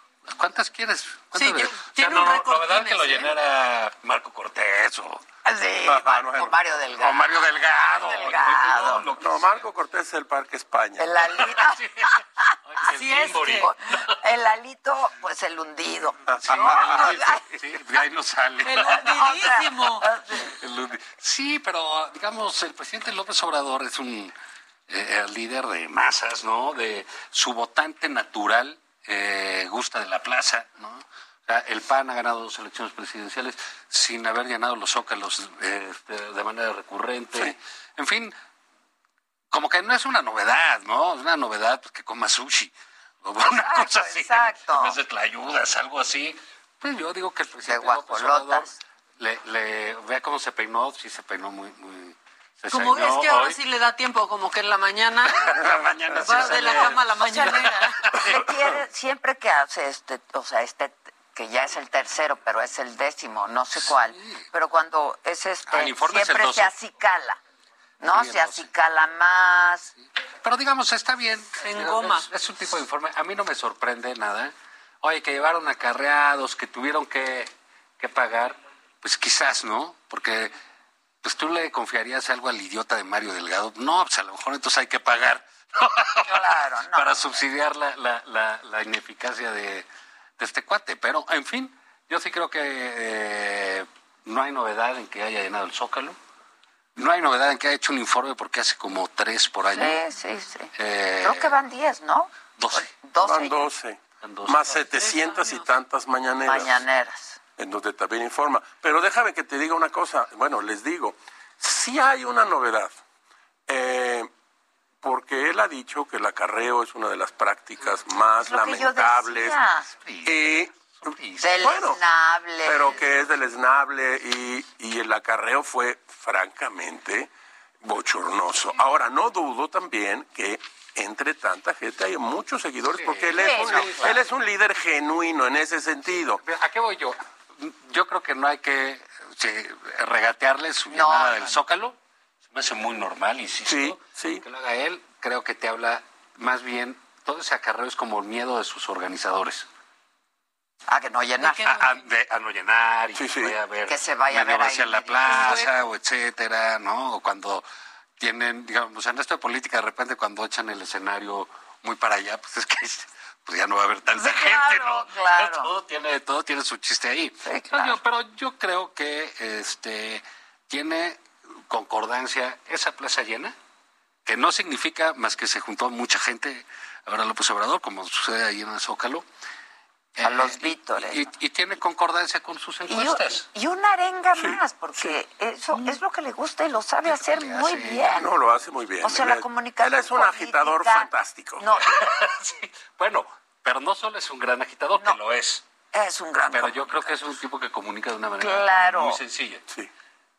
¿Cuántas quieres? ¿Cuántas veces? O sea, no, no, novedad que ¿eh? lo llenara Marco Cortés o... Sí, Ah, Mario, Mario Delgado. o Mario Delgado. Delgado. No, Marco Cortés es el Parque España. El alito. Así es que- el alito, pues el hundido. Ah, sí, sí, de ahí no sale. hundidísimo. El hundi- Sí, pero digamos, el presidente López Obrador es un eh, el líder de masas, ¿no? De su votante natural eh, gusta de la plaza, ¿no? O sea, el PAN ha ganado dos elecciones presidenciales sin haber ganado los zócalos eh, de de manera recurrente. En fin, como que no es una novedad, ¿no? Es una novedad pues, que coma sushi. O una cosa así. Exacto. En vez de tlayudas, algo así. Pues yo digo que el presidente López Obrador le, le- vea cómo se peinó, sí se peinó muy, muy se Como ceñó es que ahora hoy. sí le da tiempo, como que en la mañana La mañana sí va se de la le- cama a la mañanera. Que quiere- siempre que hace este, o sea, este que ya es el tercero, pero es el décimo, no sé cuál. Pero cuando es este, Ah, el informe es el siempre se 12. acicala, ¿no? Sí, el se acicala más. Pero digamos, está bien. En Es, es un tipo de informe. A mí no me sorprende nada. Oye, que llevaron acarreados, que tuvieron que, que pagar. Pues quizás, ¿no? Porque pues tú le confiarías algo al idiota de Mario Delgado. No, pues a lo mejor entonces hay que pagar. Para subsidiar la, la, la, la ineficacia de, de este cuate. Pero, en fin, yo sí creo que eh, no hay novedad en que haya llenado el Zócalo. No hay novedad en que haya hecho un informe porque hace como tres por año. Sí, sí, sí. Eh, Creo que van 10, ¿no? 12. Van 12. Más 700 y tantas mañaneras. Mañaneras. En donde también informa. Pero déjame que te diga una cosa. Bueno, les digo. Sí hay una novedad. Eh, porque él ha dicho que el acarreo es una de las prácticas más Es lo que yo lamentables. decía. Eh, bueno, Deleznable. pero que es deleznable y, y el acarreo fue francamente bochornoso. Ahora, no dudo también que entre tanta gente hay muchos seguidores porque él es, Sí, no, un, él es un líder genuino en ese sentido. ¿A qué voy yo? Yo creo que no hay que eh, sí, regatearle su llamada del Zócalo. Se me hace muy normal, insisto. Que lo haga él, creo que te habla más bien, todo ese acarreo es como el miedo de sus organizadores. A Ah, que no llenar. A, a- Ah, de- a no llenar y que vaya a ver. Que se vaya a medio ver ahí vacía la medio. plaza o etcétera, ¿no? O cuando tienen, digamos, en esto de política, de repente cuando echan el escenario muy para allá, pues es que pues ya no va a haber tanta gente, ¿no? Todo tiene, todo tiene su chiste ahí. Yo- pero yo creo que este tiene concordancia esa plaza llena, que no significa más que se juntó mucha gente, ahora López Obrador, como sucede ahí en el Zócalo. A los Vítores. Y, y tiene concordancia con sus Y, u- encuestas. y una arenga más, porque eso es lo que le gusta y lo sabe hacer muy bien. No, lo hace muy bien. O sea, Él la es- comunicación Él es un política- agitador fantástico. No, Sí, Bueno, pero no solo es un gran agitador, que lo es. Es un gran Pero yo creo que es un tipo que comunica de una manera Claro. muy sencilla.